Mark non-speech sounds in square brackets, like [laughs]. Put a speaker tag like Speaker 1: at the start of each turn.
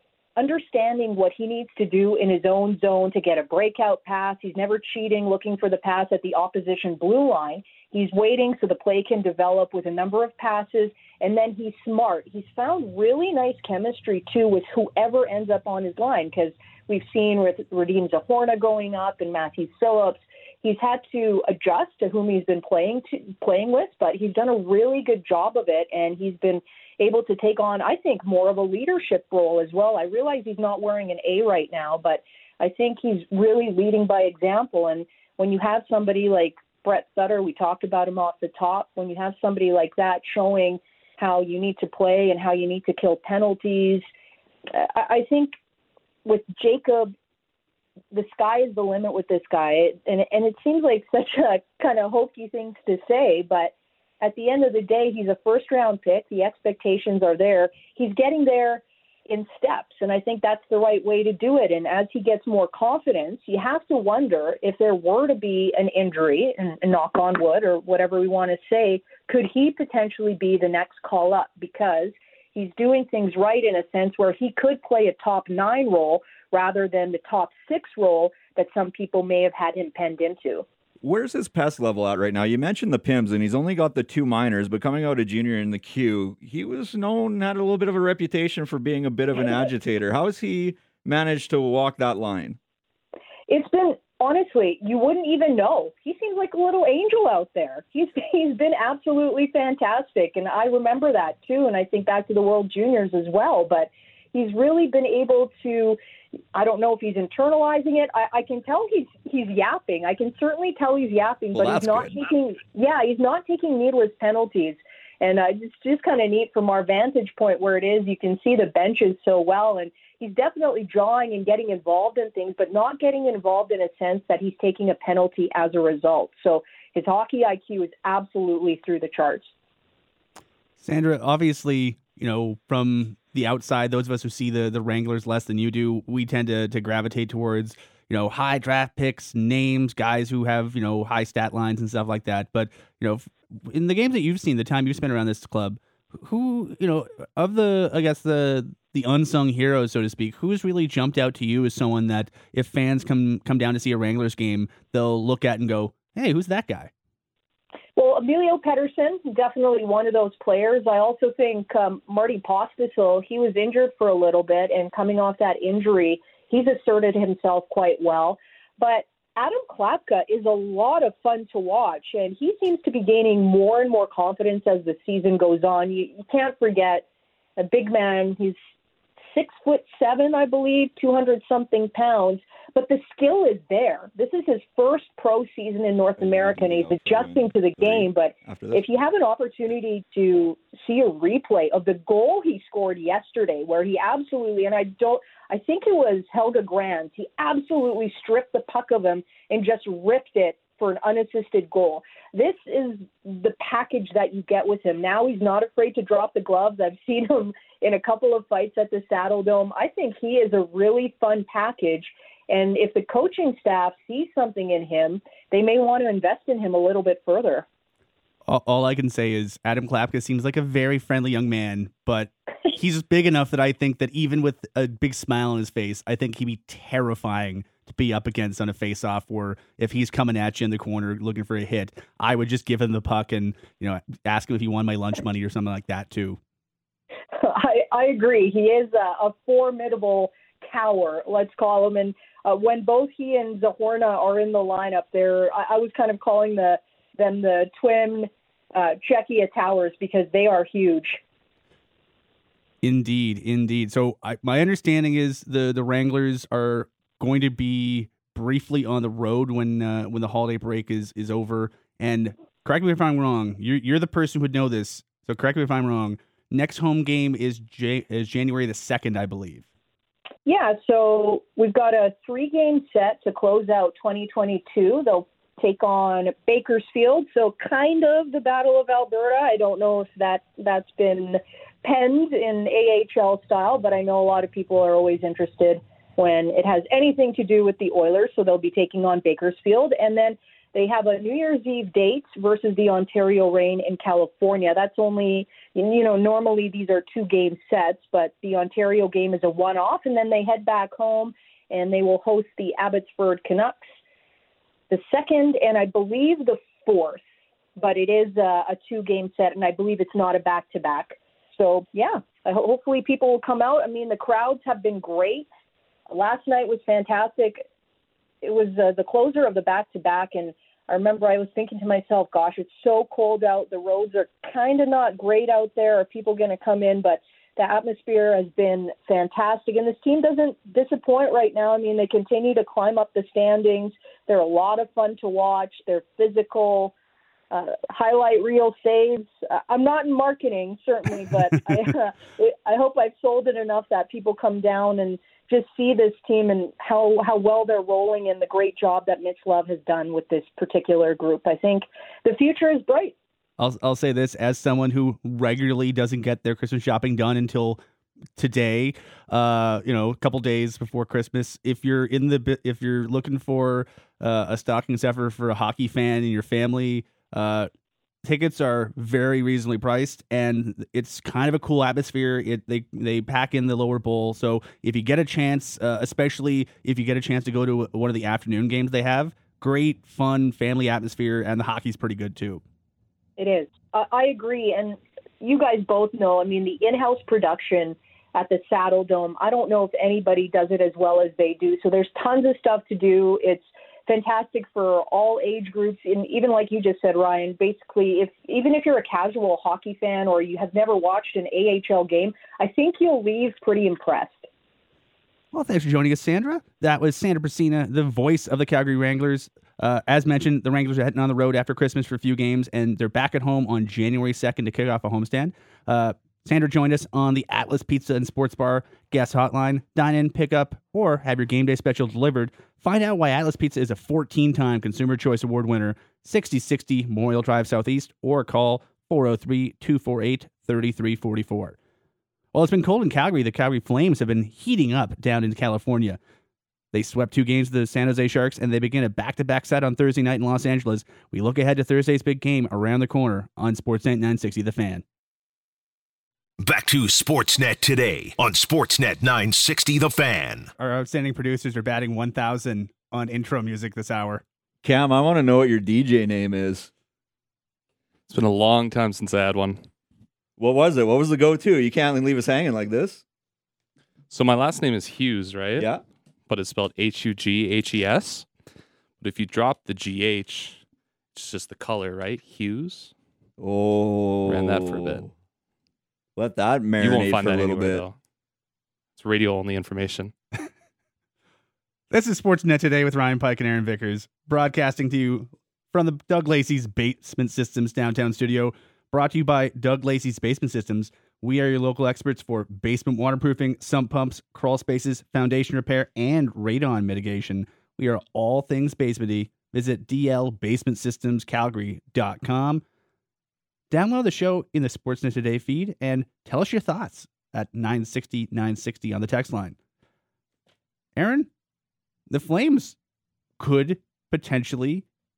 Speaker 1: understanding what he needs to do in his own zone to get a breakout pass. He's never cheating, looking for the pass at the opposition blue line. He's waiting so the play can develop with a number of passes, and then he's smart. He's found really nice chemistry too with whoever ends up on his line because we've seen with Radim Zohorna going up and Matthew Phillips. He's had to adjust to whom he's been playing to, playing with, but he's done a really good job of it, and he's been able to take on, I think, more of a leadership role as well. I realize he's not wearing an A right now, but I think he's really leading by example. And when you have somebody like Brett Sutter, we talked about him off the top. When you have somebody like that showing how you need to play and how you need to kill penalties, I think with Jakob, the sky is the limit with this guy, and and it seems like such a kind of hokey thing to say, but at the end of the day, he's a first round pick. The expectations are there. He's getting there in steps. And I think that's the right way to do it. And as he gets more confidence, you have to wonder if there were to be an injury, and, knock on wood or whatever we want to say, could he potentially be the next call up? Because he's doing things right in a sense where he could play a top nine role rather than the top six role that some people may have had him penned into.
Speaker 2: Where's his pest level at right now? You mentioned the Pims, and he's only got the two minors, but coming out a junior in the Q, he was known, had a little bit of a reputation for being a bit of an agitator. How has he managed to walk that line?
Speaker 1: It's been honestly, you wouldn't even know. He seems like a little angel out there. He's [laughs] he's been absolutely fantastic, and I remember that too. And I think back to the World Juniors as well. But he's really been able to I don't know if he's internalizing it. I, I can tell he's he's yapping. I can certainly tell he's yapping,
Speaker 2: well,
Speaker 1: but he's not
Speaker 2: good.
Speaker 1: taking yeah, he's not taking needless penalties. And uh, it's just kind of neat from our vantage point where it is. You can see the benches so well, and he's definitely drawing and getting involved in things, but not getting involved in a sense that he's taking a penalty as a result. So his hockey IQ is absolutely through the charts.
Speaker 3: Sandra, obviously, you know, from the outside, those of us who see the the Wranglers less than you do, we tend to to gravitate towards you know high draft picks, names, guys who have you know high stat lines and stuff like that. But you know, in the games that you've seen, the time you've spent around this club, who you know of the I guess the the unsung heroes, so to speak, who's really jumped out to you as someone that if fans come come down to see a Wranglers game, they'll look at and go, "Hey, who's that guy?"
Speaker 1: Well, Emilio Pettersson, definitely one of those players. I also think um, Marty Pospisil, he was injured for a little bit, and coming off that injury, he's asserted himself quite well. But Adam Klapka is a lot of fun to watch, and he seems to be gaining more and more confidence as the season goes on. You, you can't forget a big man. He's six foot seven, I believe, 200 something pounds, but the skill is there. This is his first pro season in North America, and he's adjusting to the game. But if you have an opportunity to see a replay of the goal he scored yesterday, where he absolutely, and I don't, I think it was Helge Grans, he absolutely stripped the puck of him and just ripped it for an unassisted goal. This is the package that you get with him. Now he's not afraid to drop the gloves. I've seen him in a couple of fights at the Saddle Dome. I think he is a really fun package. And if the coaching staff sees something in him, they may want to invest in him a little bit further.
Speaker 3: All, all I can say is Adam Klapka seems like a very friendly young man, but he's big enough that I think that even with a big smile on his face, I think he'd be terrifying to be up against on a face-off. Or if he's coming at you in the corner looking for a hit, I would just give him the puck and you know ask him if he won my lunch money or something like that too. [laughs]
Speaker 1: I, I agree. He is a, a formidable cower, let's call him. And uh, when both he and Zohorna are in the lineup, there I, I was kind of calling the them the twin uh, Czechia towers because they are huge.
Speaker 3: Indeed, indeed. So I, my understanding is the the Wranglers are going to be briefly on the road when uh, when the holiday break is is over. And correct me if I'm wrong. You're you're the person who would know this. So correct me if I'm wrong. Next home game is J- is January the second, I believe.
Speaker 1: Yeah, so we've got a three game set to close out 2022. They'll take on Bakersfield, so kind of the Battle of Alberta. I don't know if that that's been penned in AHL style, but I know a lot of people are always interested when it has anything to do with the Oilers. So they'll be taking on Bakersfield, and then they have a New Year's Eve date versus the Ontario Reign in California. That's only, you know, normally these are two game sets, but the Ontario game is a one off, and then they head back home and they will host the Abbotsford Canucks the second and I believe the fourth, but it is a, a two game set, and I believe it's not a back to back. So, yeah, hopefully people will come out. I mean, the crowds have been great. Last night was fantastic. It was uh, the closer of the back to back, and I remember I was thinking to myself, gosh, it's so cold out. The roads are kind of not great out there. Are people going to come in? But the atmosphere has been fantastic, and this team doesn't disappoint right now. I mean, they continue to climb up the standings. They're a lot of fun to watch. They're physical. Uh, highlight reel saves. Uh, I'm not in marketing, certainly, but [laughs] I, uh, [laughs] I hope I've sold it enough that people come down and just see this team and how how well they're rolling and the great job that Mitch Love has done with this particular group. I think the future is bright.
Speaker 3: I'll I'll say this as someone who regularly doesn't get their Christmas shopping done until today. Uh, you know, a couple days before Christmas. If you're in the if you're looking for uh, a stocking stuffer for a hockey fan in your family, uh, tickets are very reasonably priced and it's kind of a cool atmosphere it they they pack in the lower bowl so if you get a chance uh, especially if you get a chance to go to one of the afternoon games they have great fun family atmosphere and the hockey's pretty good too
Speaker 1: It is. I I agree. And you guys both know, I mean, the in house production at the Saddle Dome, I don't know if anybody does it as well as they do. So there's tons of stuff to do. It's fantastic for all age groups. And even like you just said, Ryan, basically, if even if you're a casual hockey fan or you have never watched an AHL game, I think you'll leave pretty impressed.
Speaker 3: Well, thanks for joining us, Sandra. That was Sandra Prusina, the voice of the Calgary Wranglers. Uh, as mentioned, the Wranglers are heading on the road after Christmas for a few games, and they're back at home on January 2nd to kick off a homestand. Uh, Sandra joined us on the Atlas Pizza and Sports Bar guest hotline. Dine in, pick up, or have your game day special delivered. Find out why Atlas Pizza is a 14 time Consumer Choice Award winner, 6060 Memorial Drive Southeast, or call 403 248 3344. Well, it's been cold in Calgary. The Calgary Flames have been heating up down in California. They swept two games of the San Jose Sharks, and they begin a back-to-back set on Thursday night in Los Angeles. We look ahead to Thursday's big game around the corner on Sportsnet 960 The Fan.
Speaker 4: Back to Sportsnet today on Sportsnet 960 The Fan.
Speaker 3: Our outstanding producers are batting 1,000 on intro music this hour.
Speaker 2: Cam, I want to know what your DJ name is.
Speaker 5: It's been a long time since I had one.
Speaker 2: What was it? What was the go-to? You can't leave us hanging like this.
Speaker 5: So my last name is Hughes, right?
Speaker 2: Yeah.
Speaker 5: But it's spelled H U G H E S. But if you drop the G H, it's just the color, right? Hughes.
Speaker 2: Oh,
Speaker 5: Ran that for a bit.
Speaker 2: Let that marinate
Speaker 5: you won't find
Speaker 2: for a
Speaker 5: that
Speaker 2: little
Speaker 5: anywhere
Speaker 2: bit.
Speaker 5: though. It's radio only information. [laughs]
Speaker 3: This is Sportsnet Today with Ryan Pike and Aaron Vickers, broadcasting to you from the Doug Lacey's Basement Systems downtown studio, brought to you by Doug Lacey's Basement Systems. We are your local experts for basement waterproofing, sump pumps, crawl spaces, foundation repair, and radon mitigation. We are all things basementy. Visit dlbasementsystemscalgary.com. Download the show in the Sportsnet Today feed and tell us your thoughts at 960 960 on the text line. Aaron, the Flames could potentially